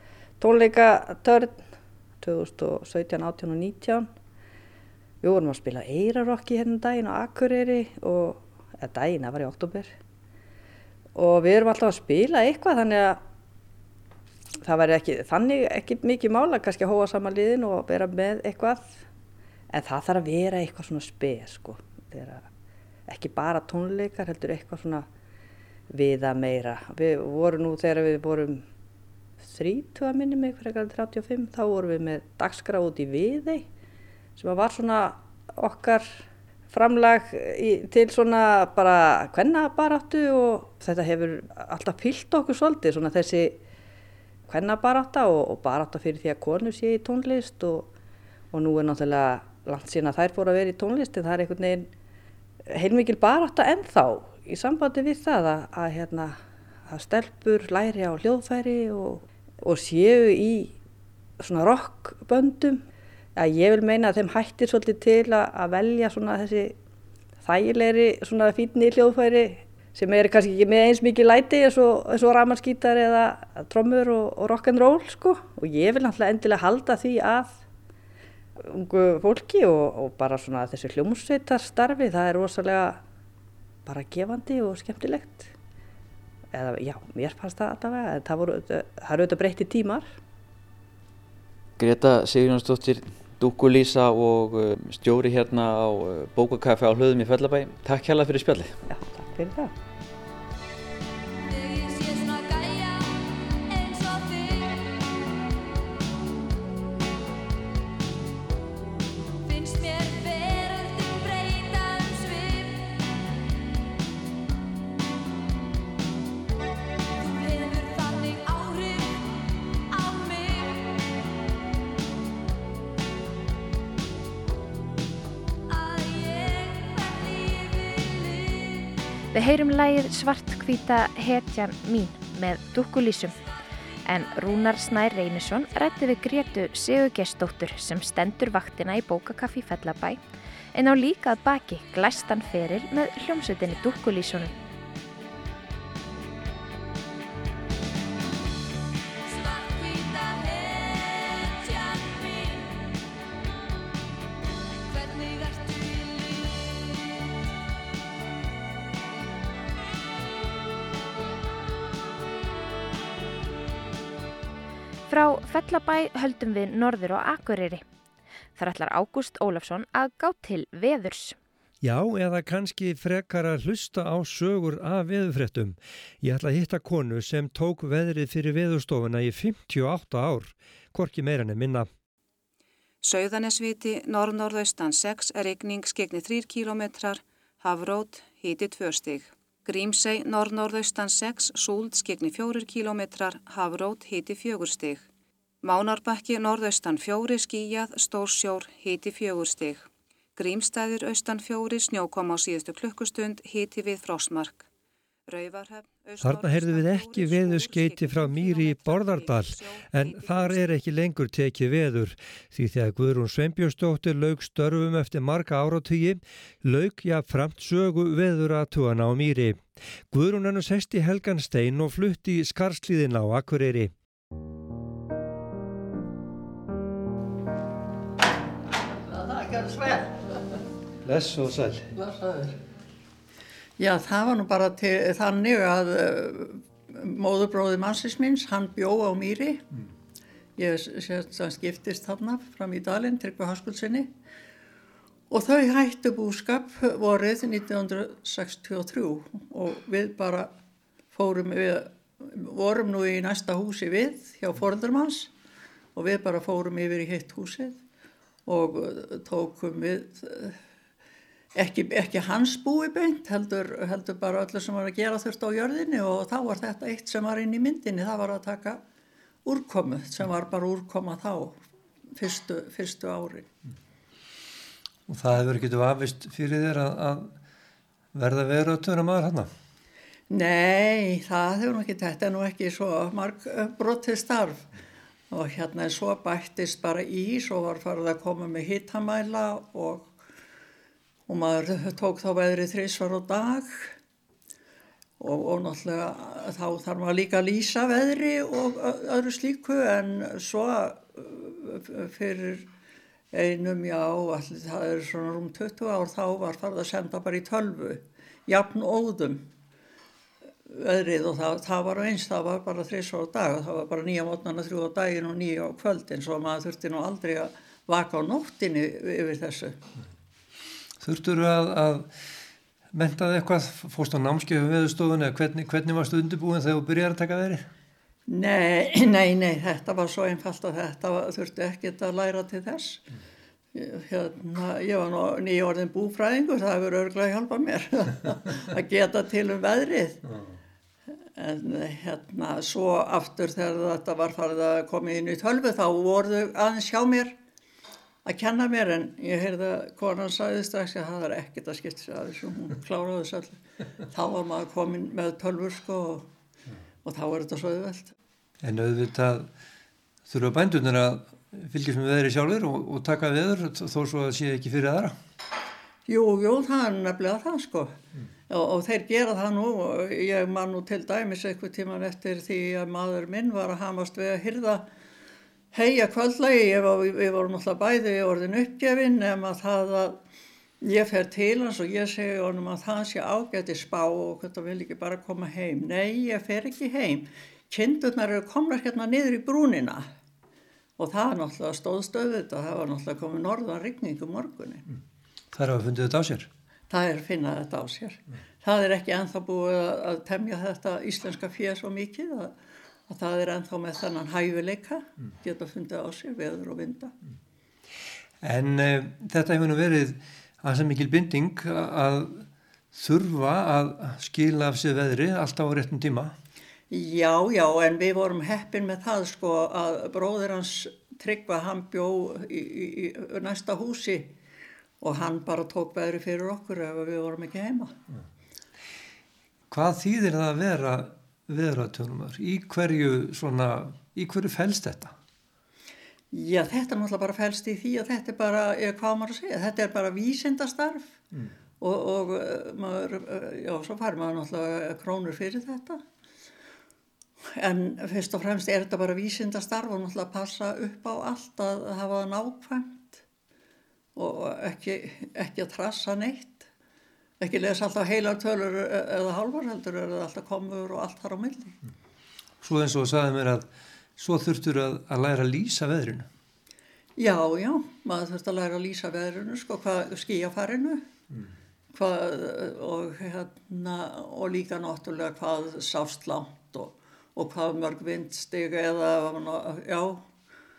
tónleikatörn 2017, 18 og 19. Við vorum að spila Eirarokki hérna um daginn á Akureyri og, daginn, það var í oktober. Og við erum alltaf að spila eitthvað þannig að það væri ekki, þannig ekki mikið mála kannski að hóa saman liðin og vera með eitthvað. En það þarf að vera eitthvað svona spes sko. Vera ekki bara tónleikar, heldur eitthvað svona viða meira. Við vorum nú þegar við vorum 30 að minni mig, frekar en 35, þá vorum við með dagskrá út í Viðey sem var svona okkar framlag í, til svona bara kvennabaráttu og þetta hefur alltaf fyllt okkur svolítið, svona þessi kvennabarátta og, og barátta fyrir því að konur sé í tónlist og, og nú er náttúrulega langt síðan að þær fóru að vera í tónlist en það er einhvern veginn heilmikil barátta ennþá í sambandi við það að, að, hérna, að stelpur læri á hljóðfæri og, og séu í svona rockböndum að ég vil meina að þeim hættir svolítið til að, að velja svona þessi þægilegri svona fínni hljóðfæri sem er kannski ekki með eins mikið læti eins og, og ramanskítar eða trommur og, og rock'n'roll sko. Og ég vil náttúrulega endilega halda því að ungu fólki og, og bara svona þessi hljómsveitastarfi það er rosalega bara gefandi og skemmtilegt. Eða já, mér fannst það allavega það, voru, það eru auðvitað breytti tímar. Greta Sigurjónsdóttir Dúkulísa og uh, stjóri hérna á uh, bókakaffi á hlöðum í Fellabæ. Takk hérlega fyrir spjallið. Já, takk fyrir það lægið svartkvíta hetjan mín með dúkkulísum. En Rúnar Snær Reynisson rætti við Gretu Sigurgestóttur sem stendur vaktina í bókakaffi Fellabæ en á líka að baki glæstan feril með hljómsveitinni Dúkkulísunum. Fellabæ höldum við norður á Akureyri. Þar ætlar Ágúst Ólafsson að gá til veðurs. Já, eða kannski frekar að hlusta á sögur af veðurfrettum. Ég ætla að hitta konu sem tók veðrið fyrir veðurstofuna í 58 ár, hvorki meira en minna. Sauðanesviti, norð-norðaustan 6, regning skegni 3 km, hafrót, híti 2 stig. Grímsei, norð-norðaustan 6, súld skegni 4 km, hafrót, híti 4 stig. Mánarbakki, norðaustan 4, skíjað, stórsjór, híti 4 stig. Grímstæðir, austan 4, snjókom á síðustu klukkustund, híti við. Rauvarhefn, Þarna heyrðu við ekki veðurskeiti frá Mýri í Borðardal en þar er ekki lengur tekið veður því þegar Guðrún Sveinbjörnsdóttir laug störfum eftir marga áratugi laug jafnframt sögu veður að tugana á Mýri. Guðrún er nú sest í Helgan Stein og flutti í Skarslíðin á Akureyri. Það er ekki að sver. Bless og sæl. Já, það var nú bara til, þannig að uh, móðurbróði mannsins minns, hann bjó á Mýri. Ég sést að hann skiptist þarna fram í dalinn, Tryggva Haskulsinni. Og þau hættu búskap vorið 1963 og við bara fórum, við vorum nú í næsta húsi við hjá forðurmanns og við bara fórum yfir í hitt húsið og uh, tókum við uh, ekki, ekki hans búi beint, heldur, heldur bara öllu sem var að gera þurft á jörðinni og þá var þetta eitt sem var inn í myndinni, það var að taka úrkomu sem var bara úrkoma þá, fyrstu, fyrstu árin. Og það hefur ekki afvist fyrir þér að, að verða veru að töna maður hann. Nei, það hefur ekki, þetta er nú ekki svo marg brotið starf og hérna svo bættist bara í, svo var farið að koma með hittamæla og, og maður tók þá veðrið þrísvar á dag. Og, og náttúrulega þá þarf maður líka að lýsa veðri og öðru slíku en svo fyrir einum, já, allir, það er svona rúm 20 ár, þá var farið að senda bara í tölvu, jafn óðum veðrið og það, það var eins, það var bara þrís á dag og það var bara nýja mótnana þrjú á daginn og nýja á kvöldin svo maður þurfti nú aldrei að vaka á nóttinni yfir þessu. Þurftur að, að mentaði eitthvað, fórst á námskeifu veðurstofunni eða hvernig, hvernig varstu undirbúin þegar þú byrjar að taka veðri? Nei, nei, nei, þetta var svo einfalt að þetta var, þurfti ekkert að læra til þess. Hérna, ég var nú nýjórðin búfræðingur, það hefur örglega hjálpað mér að geta til um veðrið. En hérna, svo aftur þegar þetta var farið að koma inn í tölvu þá voru aðeins hjá mér að kenna mér en ég heyrði að konan sagði strax að það er ekkert að skipta sér að þessu, hún kláraði þessu allir. Þá var maður komin með tölvur sko og, og þá er þetta svo auðvelt. En auðvitað þurfa bændunir að fylgjast með veðri sjálfur og, og taka veður þó svo að sé ekki fyrir aðra. Jú, jú, það er nefnilega það sko og, og þeir gera það nú og ég man nú til dæmis eitthvað tíman eftir því að maður minn var að hamast við að hyrða heia kvöldlagi, ég var, við vorum alltaf bæði orðin uppgefin nema það að ég fer til hans og ég segi honum að það sé ágæti spá og þetta vil ekki bara koma heim. Nei, ég fer ekki heim. Kindurnar eru komnar hérna niður í brúnina og það er náttúrulega stóðstöðu þetta, það var náttúrulega komið norðan rigningu morgunin. Það er að fundið þetta á sér. Það er að finna þetta á sér. Það er ekki enþá búið að, að temja þetta íslenska fér svo mikið að, að það er enþá með þennan hæfileika, geta fundið á sér veður og vinda. En e, þetta hefur nú verið aðeins mikil binding að þurfa að skila af sig veðri alltaf á réttum tíma. Já, já, en við vorum heppin með það sko að bróðir hans Tryggva, hann bjó í, í, í næsta húsi og hann bara tók veðri fyrir okkur ef við vorum ekki heima. Hvað þýðir það að vera veðratjónumar? Í hverju svona í hverju fælst þetta? Já, þetta náttúrulega bara fælst í því að þetta er bara, ég, hvað maður að segja, þetta er bara vísindastarf mm. og, og uh, maður, uh, já, svo fær maður náttúrulega krónur fyrir þetta. En fyrst og fremst er þetta bara vísindastarf og náttúrulega passa upp á allt að hafa það nákvæmt og ekki, ekki að trassa neitt. Ekki lesa alltaf heilar tölur eða hálfar heldur eða alltaf komur og allt þar á milli. Svo eins og sagði mér að svo þurftur að, að læra að lýsa veðrinu. Já, já, maður þurft að læra að lýsa veðrinu, sko, hvað skíafarinu mm. hvað, og, hérna, og líka náttúrulega hvað sást langt og, og hvað mörg vindstig eða, já,